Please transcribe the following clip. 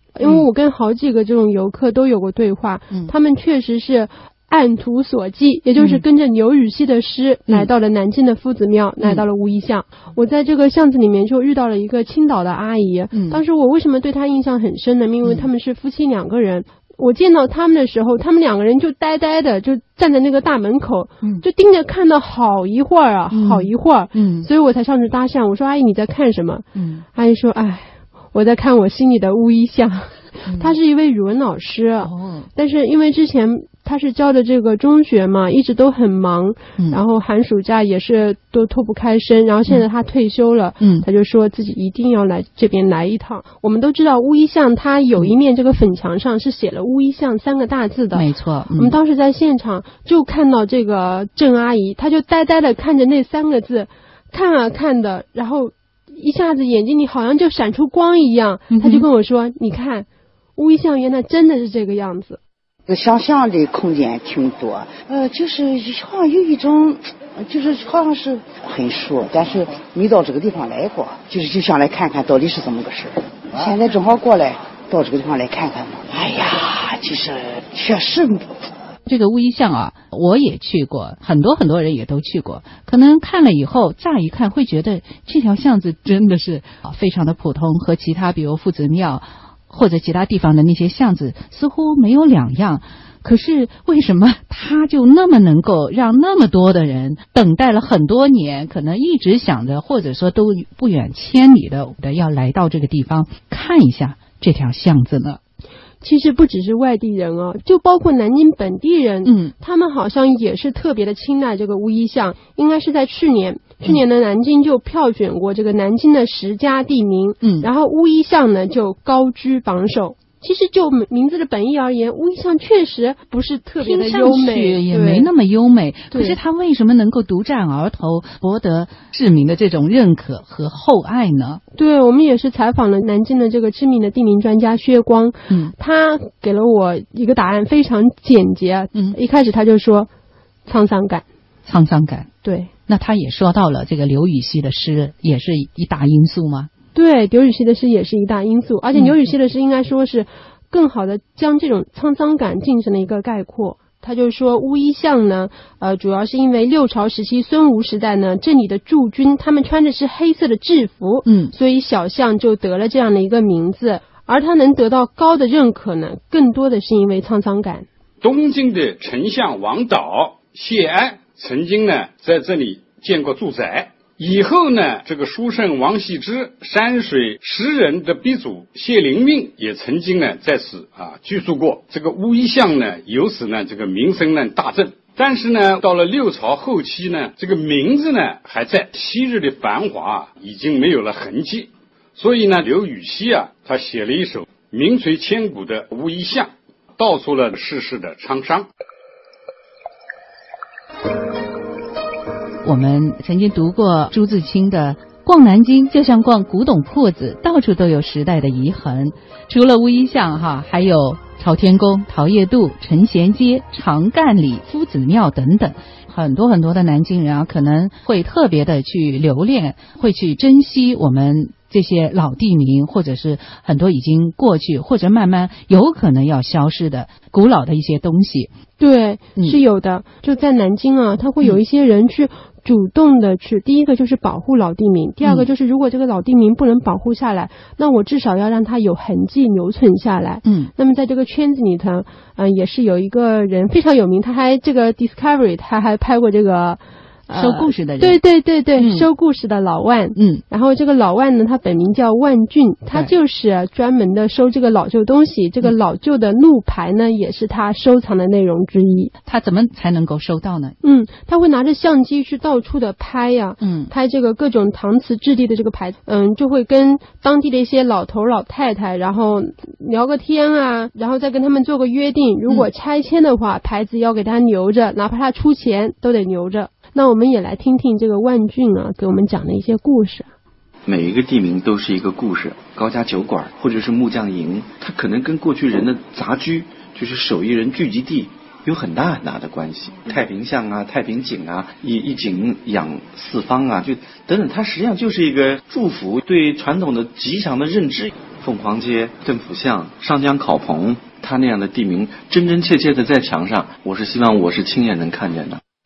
因为我跟好几个这种游客都有过对话，他们确实是按图索骥，也就是跟着刘禹锡的诗来到了南京的夫子庙，来到了乌衣巷。我在这个巷子里面就遇到了一个青岛的阿姨，当时我为什么对她印象很深呢？因为他们是夫妻两个人。我见到他们的时候，他们两个人就呆呆的，就站在那个大门口，就盯着看了好一会儿啊，好一会儿。嗯，所以我才上去搭讪。我说：“阿姨，你在看什么？”嗯，阿姨说：“哎，我在看我心里的乌衣巷。” 他是一位语文老师，哦，但是因为之前。他是教的这个中学嘛，一直都很忙，然后寒暑假也是都脱不开身，然后现在他退休了，嗯，他就说自己一定要来这边来一趟。我们都知道乌衣巷，它有一面这个粉墙上是写了“乌衣巷”三个大字的，没错。我们当时在现场就看到这个郑阿姨，她就呆呆的看着那三个字，看啊看的，然后一下子眼睛里好像就闪出光一样，她就跟我说：“你看，乌衣巷原来真的是这个样子。”想象的空间挺多，呃，就是好像有一种，就是好像是很熟，但是没到这个地方来过，就是就想来看看到底是怎么个事现在正好过来到这个地方来看看嘛。哎呀，就是确实，这个乌衣巷啊，我也去过，很多很多人也都去过。可能看了以后，乍一看会觉得这条巷子真的是啊，非常的普通，和其他比如夫子庙。或者其他地方的那些巷子似乎没有两样，可是为什么它就那么能够让那么多的人等待了很多年，可能一直想着，或者说都不远千里的的要来到这个地方看一下这条巷子呢？其实不只是外地人哦，就包括南京本地人，嗯，他们好像也是特别的青睐这个乌衣巷。应该是在去年，去年的南京就票选过这个南京的十佳地名，嗯，然后乌衣巷呢就高居榜首。其实就名字的本意而言，乌衣巷确实不是特别的优美，也没那么优美。可是它为什么能够独占鳌头，博得市民的这种认可和厚爱呢？对我们也是采访了南京的这个知名的地名专家薛光，嗯，他给了我一个答案，非常简洁。嗯，一开始他就说沧桑感，沧桑感。对，那他也说到了这个刘禹锡的诗，也是一大因素吗？对，刘禹锡的诗也是一大因素，而且刘禹锡的诗应该说是更好的将这种沧桑感进行了一个概括。他就说乌衣巷呢，呃，主要是因为六朝时期孙吴时代呢，这里的驻军他们穿的是黑色的制服，嗯，所以小巷就得了这样的一个名字。而他能得到高的认可呢，更多的是因为沧桑感。东京的丞相王导、谢安曾经呢在这里建过住宅。以后呢，这个书圣王羲之、山水诗人的鼻祖谢灵运也曾经呢在此啊居住过。这个乌衣巷呢，由此呢这个名声呢大振。但是呢，到了六朝后期呢，这个名字呢还在，昔日的繁华已经没有了痕迹。所以呢，刘禹锡啊，他写了一首名垂千古的《乌衣巷》，道出了世事的沧桑。我们曾经读过朱自清的“逛南京就像逛古董铺子，到处都有时代的遗痕”。除了乌衣巷，哈，还有朝天宫、桃叶渡、陈贤街、长干里、夫子庙等等，很多很多的南京人啊，可能会特别的去留恋，会去珍惜我们这些老地名，或者是很多已经过去或者慢慢有可能要消失的古老的一些东西。对，是有的。就在南京啊，他会有一些人去。主动的去，第一个就是保护老地名，第二个就是如果这个老地名不能保护下来，那我至少要让它有痕迹留存下来。嗯，那么在这个圈子里头，嗯，也是有一个人非常有名，他还这个 Discovery，他还拍过这个。收故事的人，对对对对，收故事的老万，嗯，然后这个老万呢，他本名叫万俊，他就是专门的收这个老旧东西，这个老旧的路牌呢，也是他收藏的内容之一。他怎么才能够收到呢？嗯，他会拿着相机去到处的拍呀，嗯，拍这个各种搪瓷质地的这个牌子，嗯，就会跟当地的一些老头老太太，然后聊个天啊，然后再跟他们做个约定，如果拆迁的话，牌子要给他留着，哪怕他出钱都得留着。那我们也来听听这个万俊啊给我们讲的一些故事。每一个地名都是一个故事，高家酒馆或者是木匠营，它可能跟过去人的杂居，就是手艺人聚集地，有很大很大的关系。太平巷啊，太平井啊，一一井养四方啊，就等等，它实际上就是一个祝福，对传统的吉祥的认知。凤凰街、邓府巷、上江烤棚，它那样的地名真真切切的在墙上，我是希望我是亲眼能看见的。